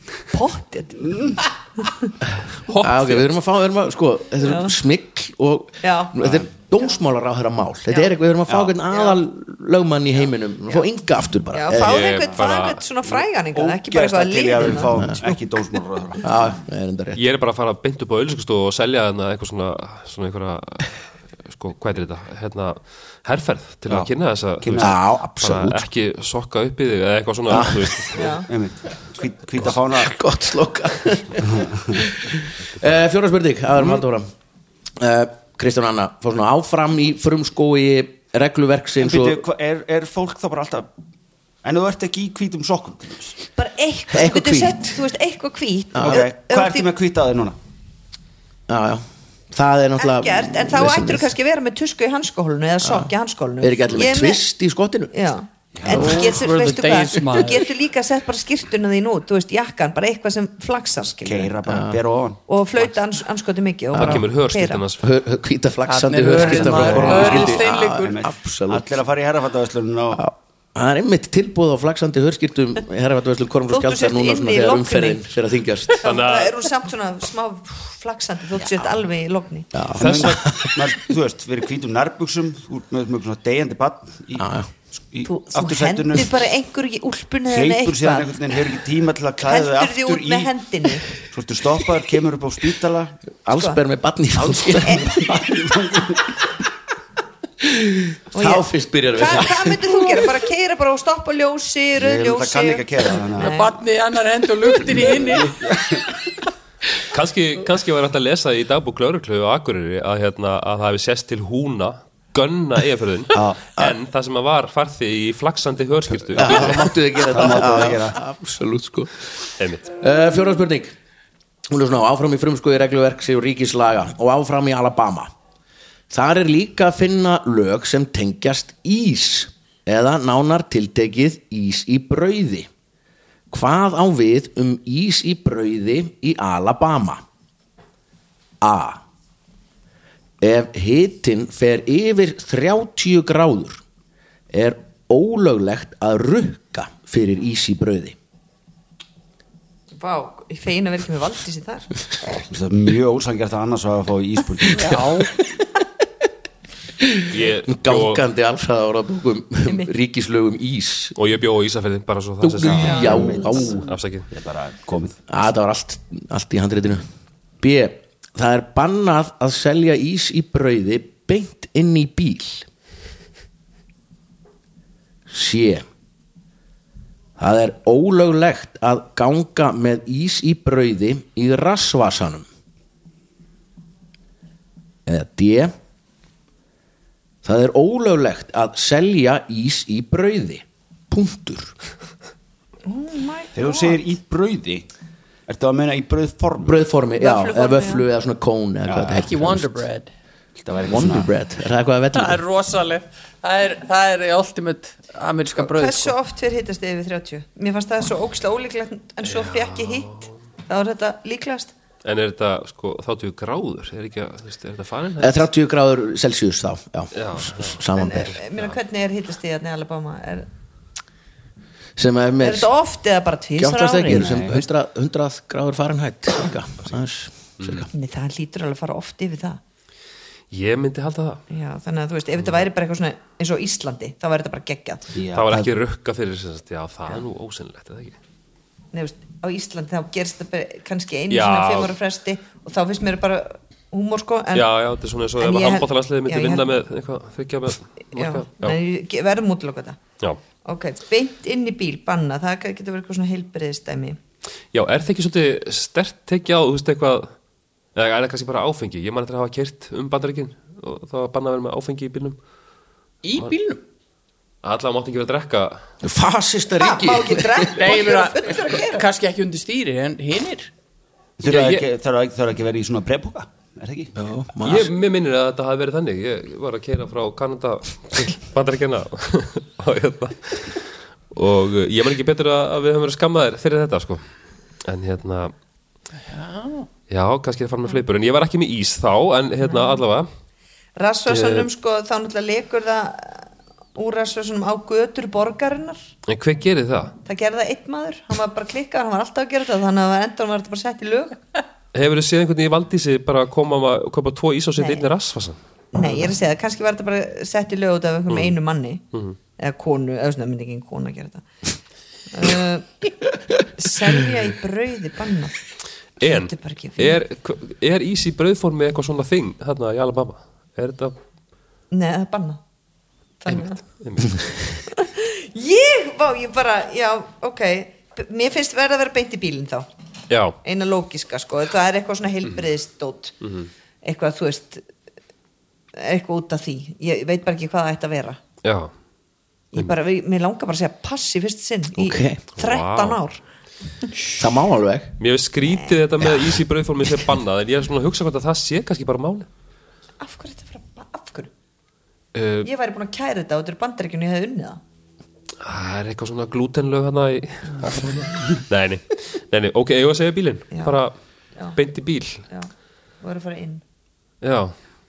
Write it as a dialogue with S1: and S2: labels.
S1: pottið,
S2: ah, okay, við erum að fá, við erum að, sko, þetta er smikl og
S1: Já.
S2: þetta er dómsmálar á þeirra mál þetta
S1: Já.
S2: er eitthvað, við erum að fá einhvern aðal lögmann í heiminum, fá enga aftur bara
S1: já,
S2: Eh,
S1: fáðu
S3: Ég
S1: einhvern, fáðu
S3: bara-
S1: einhvern svona frægan einhvern, ekki
S4: Ógeðast
S1: bara eitthvað
S4: að
S1: að
S4: til ég að við
S1: liðina,
S4: fáum ekki dósmálur
S2: já, það er enda rétt
S3: ég er bara að fara beint upp á auðlýsingastofu og selja hérna eitthvað svona, svona einhverja sko, hvað er þetta, hérna herferð til að
S4: Já.
S3: kynna þessa þú
S4: Kynna.
S3: veist,
S2: Já,
S3: bara
S2: absolút.
S3: ekki sokka upp í þig eða eitthvað
S4: Ah.
S3: svona þú veist.
S4: Hvíta fána
S2: gott slokka uh, fjóra spurning, það
S1: Mhm.
S2: erum haldið áfram uh, Kristján Anna, fór svona áfram í frumskói regluverksins
S4: Býtu,
S2: og
S4: hva- er, er fólk þá bara alltaf En þú ert ekki í hvítum sokkum til dæmis?
S1: bara eitthvað,
S2: Eitthvað
S1: getur
S2: hvítt.
S1: sett, þú veist, eitthvað hvít,
S4: Ah, Ok, Hvað ertu með hvít á þér núna?
S2: já, já, það er náttúrulega
S1: ekkert, en þá
S2: vesenið.
S1: ættir þú kannski að vera með tusku í hanskóhólinu eða sokk í hanskóhólinu,
S2: er ekki allir með tvist í skottinu
S1: Já. En þú getur,
S5: Those were
S1: veistu
S5: the
S1: hvað,
S5: days,
S1: þú
S5: maður.
S1: getur líka sett bara skýrtuna þín út, þú veist, jakkan, bara eitthvað sem flaksar, skilur.
S4: Keira bara, bera ofan
S1: og flauta ans, anskoti mikið og
S3: það
S1: bara
S3: kemur hörskiltan
S1: keyra.
S3: hans
S2: hvita flaksandi
S5: Þarna er hörðin,
S2: hörskiptan
S5: maður. Hörðin steinleikur.
S2: absolutt
S4: Hérna, Allir að fara í herrafattaverslun og
S2: Já, það er einmitt tilbúð á flaksandi hörskýrtum herrafatvæslu kormflóð
S1: Þóttu
S2: skjálta
S1: sért
S2: núna
S1: inni
S2: svona
S1: í Sko.
S2: þegar
S1: lokkunni.
S2: umferðin fyrir að þingjast
S3: þannig
S1: það
S3: að
S1: er hún samt svona smá flaksandi þótt sér alveg í logni
S4: þess að maður, þú veist, verið hvítum nærbuksum úr með með svona deyjandi bann í,
S2: Já, já.
S4: í
S1: þú, þú
S4: aftursætinu
S1: hendir bara einhverju í úlpunni eða
S4: hleypur síðan
S1: eitthvað
S4: einhvern veginn, hefur ekki tíma til að klæða þau
S1: hendur því
S4: aftur
S1: út með
S4: í
S1: hendinu
S4: svo ertu stoppaður, kemur upp á spítala
S2: allsber með batni
S1: Og
S2: þá
S1: ég-
S2: fyrst byrjar við
S1: Hva, hvað myndir þú gera? bara keira bara og stoppa ljósi,
S4: ég
S1: rauðljósi
S4: náttúrulega kann ekki að kera þannig að
S1: Nei.
S5: Barnið í annar hend og luktin í hinni
S3: kannski, kannski var hægt að lesa í dagbúk Lörglöfu og Akureyri að, hérna, að það hefði sést til húna gönna eigafjörðin en það sem að var farði í flaksandi hörskiltu
S2: það máttu þið gera
S4: máttu þau gera.
S2: absolutt sko
S3: einmitt
S2: uh, fjóra spurning hún er svona á, áfram í frumskoði regluverks og ríkislaga og áfram í Alabama þar er líka að finna lög sem tengjast ís eða nánar tiltekið ís í brauði hvað á við um ís í brauði í Alabama A ef hitin fer yfir 30 gráður er ólöglegt að rukka fyrir ís í brauði
S1: Vá, ég feina verið ekki með valdísi þar
S4: það er mjög ósangjart að annars að fá íspurning
S3: ég,
S4: Um
S3: og,
S2: gangandi alfræða orðabókum um ríkislögum ís
S3: og ég bjó á Ísafjörðin bara svo það sem
S2: já,
S3: sagt
S2: já.
S3: afsakið
S4: ég er bara komið
S2: Á, það var allt, allt í handritinu B. Það er bannað að selja ís í brauði beint inn í bíl C. Það er ólöglegt að ganga með ís í brauði í rassvasanum eða D. Það er ólöglegt að selja ís í brauði punktur
S4: þegar þú segir í brauði ertu að meina í brauðform
S2: brauðformi, já,
S1: Vöfluformi,
S2: eða vöflu eða svona kón eða hvað þetta
S5: Ekki Wonder Bread
S4: þetta væri eitthvað
S2: Wonder
S4: svona-
S2: bread, er það eitthvað að
S5: Það er
S2: vellu?
S5: rosaleg Það er, það er ultimate ameríska sko. bröð
S1: Hversu oft fyrir hittast yfir 30? Mér fannst það svo ógislega ólíklegt en svo fekk ég hitt þá er þetta líklegast
S3: en er þetta sko þáttu gráður er, ekki, að- þú veist, er þetta farin
S2: Eða 30 gráður Celsius þá, já,
S3: Já,
S2: já.
S1: en,
S2: samanber
S1: er, Eh, meina, hvernig er hittast í þarna í Alabama? Er,
S2: sem er
S1: er
S2: með
S1: þetta oft eða bara tvísar
S2: gjáttast
S1: ári?
S2: ekki, eru sem 100, 100 gráður Fahrenheit cirka, aðeins, cirka.
S1: Nei, það lítur alveg að fara oft yfir það
S3: ég myndi halda það
S1: Já, þannig að þú veist, ef þetta væri bara eitthvað svona eins og Íslandi, þá væri þetta bara geggjað
S4: Já,
S3: það var ekki rukka fyrir sem sagt, já það er nú ósynlegt eða ekki
S1: Nei, þú veist, á Íslandi þá gerst þetta bara kannski einu
S3: Já.
S1: svona fimm ára fresti og þá finnst mér bara húmór sko en,
S3: já já þetta er svona eins og ef
S1: en ég
S3: að
S1: held-
S3: handbóttalandsliði
S1: já,
S3: myndi
S1: ég
S3: vinna
S1: held-
S3: með eitthvað þykja með
S1: já,
S3: marka.
S1: nei,
S3: já,
S1: ég ge- verðum útiloka þetta
S3: já.
S1: ok, beint inn í bíl, banna það getur verið eitthvað svona heilbriðistæmi
S3: já er það ekki svolítið stert tekja á þú veist eitthvað eða er það kannski bara áfengi ég man eftir að hafa kert um bandaríkin og það var bannað að vera með áfengi í bílnum
S5: Í bílnum
S3: allavega mátt ekki vera að drekka
S2: fasista
S1: Ha,
S2: ríki
S1: má ekki drekka, má
S5: Nei,
S1: ekki
S5: ég
S1: vera
S5: meina,
S1: fullur að gera
S5: kannski ekki undir stýri en hinnir
S4: þurfa
S3: Ég- ég-
S4: ekki, þarf ekki, þarf ekki að vera í svona breyðbóka er það ekki?
S2: Já,
S3: ég,
S2: maður.
S3: mér minnir að þetta hafi verið þannig ég var að keira frá Kanada til bandaríkjana og hérna og uh, ég man ekki betur að, að við höfum verið skammaðir fyrir þetta sko en hérna já, kannski er farin með fleipur en ég var ekki með ís þá en hérna allavega
S1: rassvarsanum sko, þá náttúrulega lekur það uh, úr rassvarsanum á götur borgarinnar
S3: en hver gerir það?
S1: það gerði það einn maður, hann var bara klikkað hann var alltaf að gera þetta, þannig að endan var þetta bara sett í lög
S3: Hefur þið séð einhvern veginn í Valdísi bara að koma að kaupa tvo ís á sitt
S1: Nei.
S3: inn í rassfasan?
S1: Nei, ég er að segja það, kannski var þetta bara sett í lög út af einhverjum
S3: Mm.
S1: einu manni eða konu, eða svona myndi ekki einn konu að gera þetta uh, Selja í brauði banna
S3: En
S1: Þetta er bara ekki fyrir.
S3: er, er ís í brauðformi eitthvað svona þing hérna í Alabama? Er þetta
S1: Nei, það er banna Þannig að
S3: einmitt,
S1: Ég, vá, ég bara, já, ok B- Mér finnst verða að vera beint í bílinn þá
S3: Já,
S1: Eina lógiska, sko, það er eitthvað svona heilbriðistót
S3: Mhm.
S1: Eitthvað, þú veist eitthvað út af því Ég veit bara ekki hvað það ætti að vera
S3: já
S1: Ég bara, mér langar bara að segja pass í fyrst sinn
S2: Ókei.
S1: í 13
S3: Vá.
S1: ár
S2: það má alveg
S3: Mér hef skrítið þetta með ís í brauðformi sem bannað en ég er svona að hugsa hvort að það sé kannski bara máli
S1: af hverju þetta fyrir að af hverju?
S3: uh,
S1: Ég væri búin að kæra þetta og þetta er bandaríkjunni ég hefði unnið það
S3: Það er eitthvað svona glútenlög hana í Nei, nei, nei, nei ok, ég var að segja bílinn
S1: Já.
S3: bara
S1: Já.
S3: beint í bíl
S1: Já, við erum að fara inn
S3: Já,